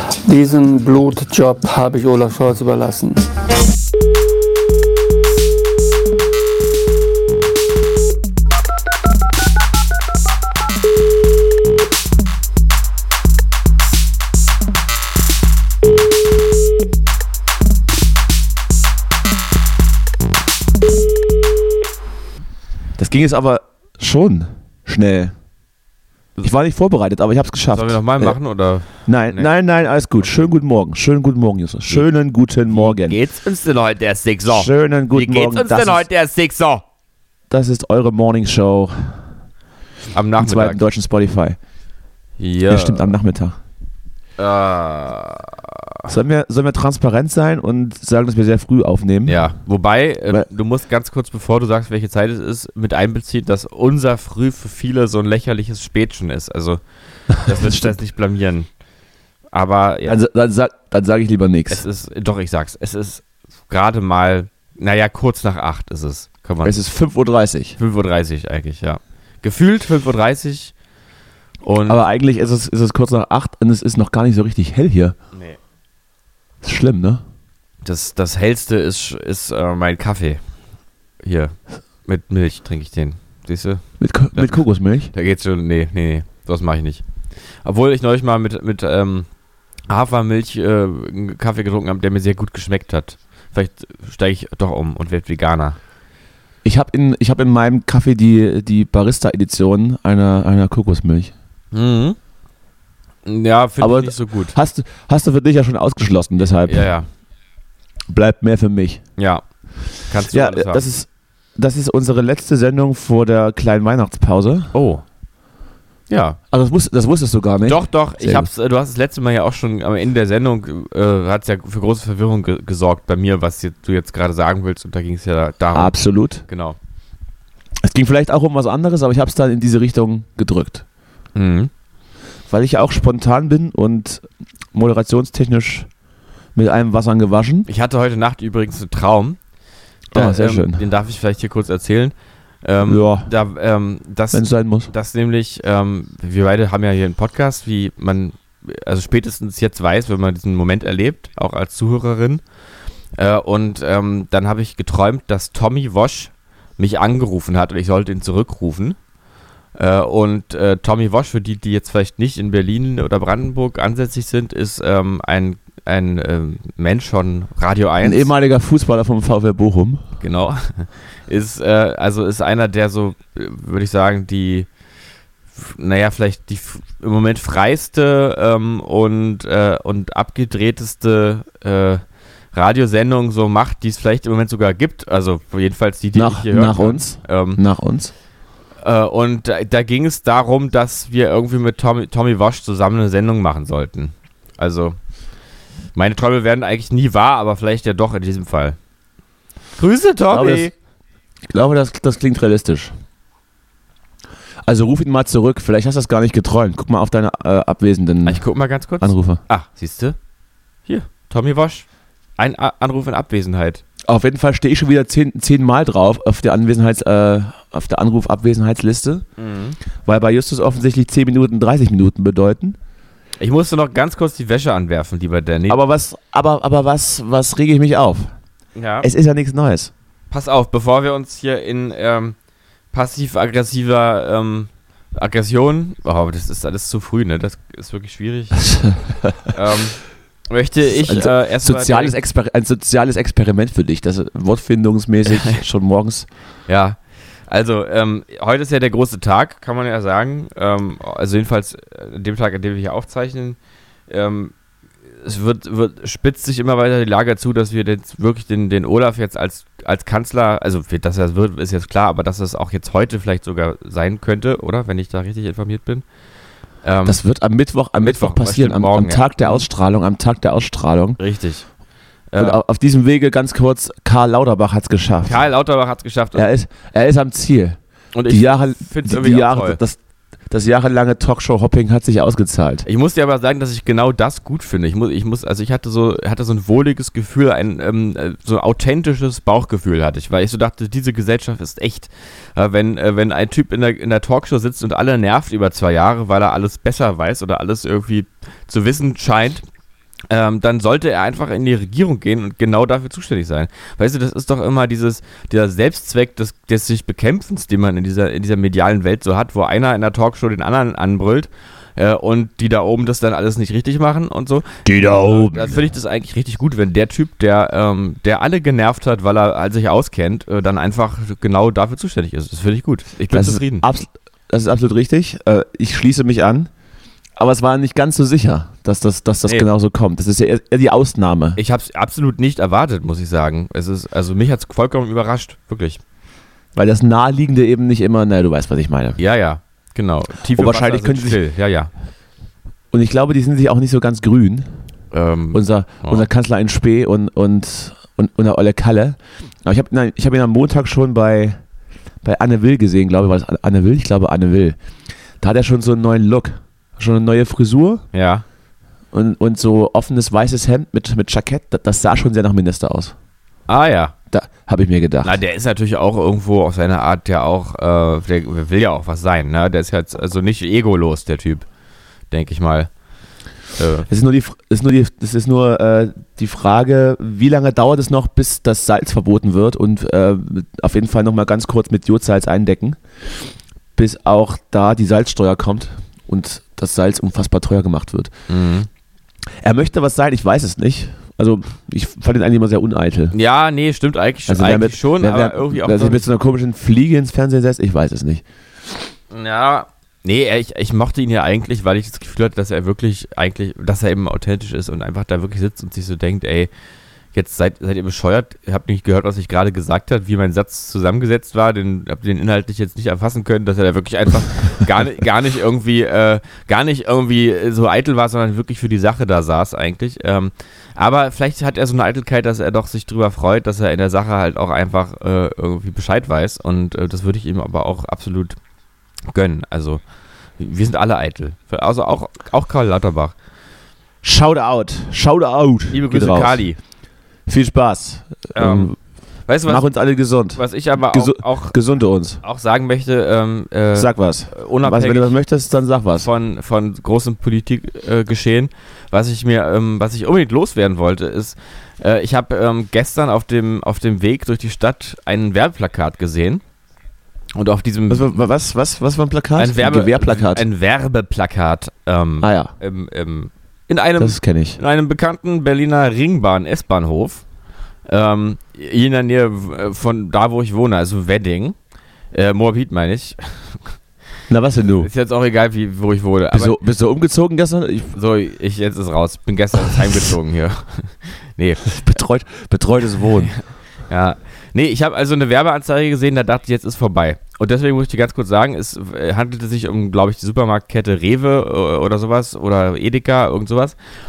Diesen Blutjob habe ich Olaf Scholz überlassen. Das ging jetzt aber schon schnell. Ich war nicht vorbereitet, aber ich habe es geschafft. Sollen wir nochmal Äh, machen oder? Nein, Nee. nein, nein, alles gut. Schönen guten Morgen. Schönen guten Morgen, Justus. Schönen guten Morgen. Geht's uns denn heute erst sechs so? Schönen guten Morgen. das, ist, erst sechs so? das ist eure Morning Show Am am zweiten Nachmittag. deutschen Spotify. Ja. Ja, stimmt, äh, am Nachmittag. Ah. Sollen wir, sollen wir transparent sein und sagen, dass wir sehr früh aufnehmen? Ja, wobei, äh, Weil- du musst ganz kurz, bevor du sagst, welche Zeit es ist, mit einbeziehen, dass unser Früh für viele so ein lächerliches Spät schon ist. Also, das wird das nicht blamieren. Aber ja, Also, dann sage dann sag ich lieber es nichts. ist, doch, ich sag's, es ist gerade mal, naja, kurz nach acht ist es. Kann man. Es ist 5.30 Uhr. 5.30 Uhr eigentlich, ja. Gefühlt 5.30 Uhr. Und Aber eigentlich ist es, ist es kurz nach 8 und es ist noch gar nicht so richtig hell hier. nee. Das ist schlimm, ne? das, das hellste ist, ist äh, mein Kaffee. Hier. Mit Milch trinke ich den. Siehst du? Mit, Ko- mit Kokosmilch. Da geht's schon. Nee, nee, nee. Das mache ich nicht. Obwohl ich neulich mal mit, mit ähm, Hafermilch äh, einen Kaffee getrunken habe, der mir sehr gut geschmeckt hat. Vielleicht steige ich doch um und werde Veganer. Ich habe in, ich hab in meinem Kaffee die, die Barista-Edition einer, einer Kokosmilch. Mhm. Ja, finde Aber- ich nicht so gut. Hast, du- hast du für dich ja schon ausgeschlossen, deshalb Ja, ja. bleibt mehr für mich. Ja. Kannst du Ja, äh, alles haben. das ist, das ist unsere letzte Sendung vor der kleinen Weihnachtspause. oh. Ja. Also das, wus das wusstest du gar nicht. Doch, doch. Sehr Ich hab's, äh, du hast das letzte Mal ja auch schon am Ende der Sendung, äh, hat es ja für große Verwirrung ge gesorgt bei mir, was jetzt, du jetzt gerade sagen willst. Und da ging es ja da- darum. Absolut. Genau. Es ging vielleicht auch um was anderes, aber ich habe es dann in diese Richtung gedrückt. Mhm. Weil ich ja auch spontan bin und moderationstechnisch mit einem Wassern gewaschen. Ich hatte heute Nacht übrigens einen Traum. Ah, Äh, sehr ähm, schön. Den darf ich vielleicht hier kurz erzählen. Ähm, Ja, Da, ähm, das, wenn es sein muss. dass nämlich, ähm, wir beide haben ja hier einen Podcast, wie man, also spätestens jetzt weiß, wenn man diesen Moment erlebt, auch als Zuhörerin. Äh, und ähm, dann habe ich geträumt, dass Tommy Wosch mich angerufen hat und ich sollte ihn zurückrufen. Äh, und äh, Tommy Wosch, für die, die jetzt vielleicht nicht in Berlin oder Brandenburg ansässig sind, ist ähm, ein, ein ähm, Mensch von Radio 1 Ein ehemaliger Fußballer vom VfB Bochum. genau. Ist, äh, also ist einer, der so, äh, würde ich sagen, die, f- naja, vielleicht die f- im Moment freiste ähm, und, äh, und abgedrehteste äh, Radiosendung so macht, die es vielleicht im Moment sogar gibt. Also jedenfalls die, die ich Nach, hier hören nach kann. uns. Ähm, Nach uns. äh, und da, da ging es darum, dass wir irgendwie mit Tommy, Tommy Wash zusammen eine Sendung machen sollten. Also, meine Träume werden eigentlich nie wahr, aber vielleicht ja doch in diesem Fall. Grüße, glaube, Tommy! Ich glaube, das, das klingt realistisch. Also ruf ihn mal zurück. Vielleicht hast du das gar nicht geträumt. Guck mal auf deine äh, abwesenden Ah, Ich guck mal ganz kurz. Anrufe. Ah, siehst du? Hier, Tommy Wasch. Ein A Anruf in Abwesenheit. Auf jeden Fall stehe ich schon wieder zehn, zehnmal drauf auf der Anwesenheits, äh, auf der Anrufabwesenheitsliste, weil bei Justus offensichtlich 10 Minuten 30 Minuten bedeuten. Ich musste noch ganz kurz die Wäsche anwerfen, lieber Danny. Aber was, aber, aber was, was rege ich mich auf? ja. Es ist ja nichts Neues. pass auf, bevor wir uns hier in ähm, passiv-aggressiver ähm, Aggression, oh, das ist alles zu früh, ne? Das ist wirklich schwierig. ähm, möchte ich Also, äh, erstmal Soziales direkt- Exper ein soziales Experiment für dich, das wortfindungsmäßig schon morgens. Ja. Also, ähm, heute ist ja der große Tag, kann man ja sagen. Ähm, also jedenfalls äh, an dem Tag, an dem wir hier aufzeichnen. Ähm, es wird, wird, spitzt sich immer weiter die Lage zu, dass wir jetzt wirklich den, den Olaf jetzt als, als Kanzler, also wie- dass er es wird, ist jetzt klar, aber dass es auch jetzt heute vielleicht sogar sein könnte, oder? Wenn ich da richtig informiert bin. Ähm, Das wird am Mittwoch, am Mittwoch, Mittwoch passieren, am, bestimmt morgen, am Tag ja. der Ausstrahlung, am Tag der Ausstrahlung. richtig. Äh, Und au- auf diesem Wege ganz kurz, Karl Lauterbach hat es geschafft. Karl Lauterbach hat es geschafft. er, ist, er ist am Ziel. und Die Jahre, find's die, irgendwie die auch Jahre toll. das, das jahrelange Talkshow-Hopping hat sich ausgezahlt. Ich muss dir aber sagen, dass ich genau das gut finde. Ich muss, ich muss, also ich hatte so, hatte so ein wohliges Gefühl, ein ähm, äh, so ein authentisches Bauchgefühl hatte ich, weil ich so dachte, diese Gesellschaft ist echt. Äh, wenn, äh, wenn ein Typ in der, in der Talkshow sitzt und alle nervt über zwei Jahre, weil er alles besser weiß oder alles irgendwie zu wissen scheint, ähm, dann sollte er einfach in die Regierung gehen und genau dafür zuständig sein. Weißt du, das ist doch immer dieses, dieser Selbstzweck des, des sich Bekämpfens, den man in dieser, in dieser medialen Welt so hat, wo einer in der Talkshow den anderen anbrüllt äh, und die da oben das dann alles nicht richtig machen und so. Die da Da finde ich das eigentlich richtig gut, wenn der Typ, der, ähm, der alle genervt hat, weil er sich auskennt, äh, dann einfach genau dafür zuständig ist. Das finde ich gut. Ich bin Das ist, zufrieden. abs- das ist absolut richtig. Äh, Ich schließe mich an. Aber es war nicht ganz so sicher, dass das, dass das Nee. genauso kommt. Das ist ja eher eher die Ausnahme. Ich habe es absolut nicht erwartet, muss ich sagen. Es ist, also mich hat es vollkommen überrascht, wirklich. Weil das Naheliegende eben nicht immer, naja, du weißt, was ich meine. Ja, ja, genau. Tiefe Und wahrscheinlich Wasser sind können sie still. Ja, ja. Und ich glaube, die sind sich auch nicht so ganz grün. Ähm, Unser, Ja. unser Kanzler in Spee und, und, und, und der Olle Kalle. Aber ich habe nein, ich hab ihn am Montag schon bei, bei Anne Will gesehen, glaube ich. War das Anne Will? Ich glaube, Anne Will. Da hat er schon so einen neuen Look. Schon eine neue Frisur ja. und, und so offenes weißes Hemd mit, mit Jackett. Das, das sah schon sehr nach Minister aus. Ah ja. Da habe ich mir gedacht. Na, der ist natürlich auch irgendwo auf seine Art ja auch, äh, der will ja auch was sein, ne? Der ist jetzt also nicht egolos, der Typ, denke ich mal. Äh, Es ist nur, die, Fr- es ist nur, die, es ist nur äh, die Frage, wie lange dauert es noch, bis das Salz verboten wird und äh, auf jeden Fall nochmal ganz kurz mit Jodsalz eindecken, bis auch da die Salzsteuer kommt und das Salz unfassbar teuer gemacht wird. mhm. Er möchte was sein, ich weiß es nicht. Also ich fand ihn eigentlich immer sehr uneitel. ja, nee, stimmt eigentlich, Also eigentlich wer mit- schon, wer, aber wer, irgendwie auch. Wer sich noch- mit so einer komischen Fliege ins Fernsehen setzt, ich weiß es nicht. Ja. Nee, er- ich, ich mochte ihn ja eigentlich, weil ich das Gefühl hatte, dass er wirklich, eigentlich, dass er eben authentisch ist und einfach da wirklich sitzt und sich so denkt, ey, jetzt seid, seid ihr bescheuert, ihr habt nicht gehört, was ich gerade gesagt habe, wie mein Satz zusammengesetzt war, den hab den inhaltlich jetzt nicht erfassen können, dass er da wirklich einfach gar, nicht, gar nicht irgendwie, äh, gar nicht irgendwie so eitel war, sondern wirklich für die Sache da saß eigentlich. Ähm, aber vielleicht hat er so eine Eitelkeit, dass er doch sich drüber freut, dass er in der Sache halt auch einfach äh, irgendwie Bescheid weiß und äh, das würde ich ihm aber auch absolut gönnen. Also wir sind alle eitel. Also auch, auch Karl Lauterbach. Shout out, shout out. Liebe Geht Grüße, raus. Kali. Viel Spaß. Ähm, weißt du, Mach was, uns alle gesund. was ich aber auch, Gesu- auch, Gesunde uns. auch sagen möchte, ähm, äh, Sag was. Was, wenn du unabhängig was möchtest, dann sag was. von, von großem Politikgeschehen, äh, Geschehen. was ich mir, ähm, was ich unbedingt loswerden wollte, ist, äh, ich habe ähm, gestern auf dem, auf dem Weg durch die Stadt ein Werbeplakat gesehen. Und auf diesem Was, war- was, was, was war ein Plakat? ein, Werbe, ein Gewehrplakat. ein Werbeplakat ähm, ah ja, im, im, in einem das kenne ich. in einem bekannten Berliner Ringbahn-S-Bahnhof, ähm, hier in der Nähe äh, von da, wo ich wohne, also Wedding. Äh, Moabit meine ich. Na, was denn du? Ist jetzt auch egal, wie, wo ich wohne. Bist du, bist du umgezogen gestern? Ich so, ich jetzt ist raus. Bin gestern heimgezogen hier. nee, betreut, betreutes Wohnen. ja. Nee, ich habe also eine Werbeanzeige gesehen, da dachte ich, jetzt ist vorbei. Und deswegen muss ich dir ganz kurz sagen, es äh, handelte sich um, glaube ich, die Supermarktkette Rewe äh, oder sowas oder Edeka, irgend sowas.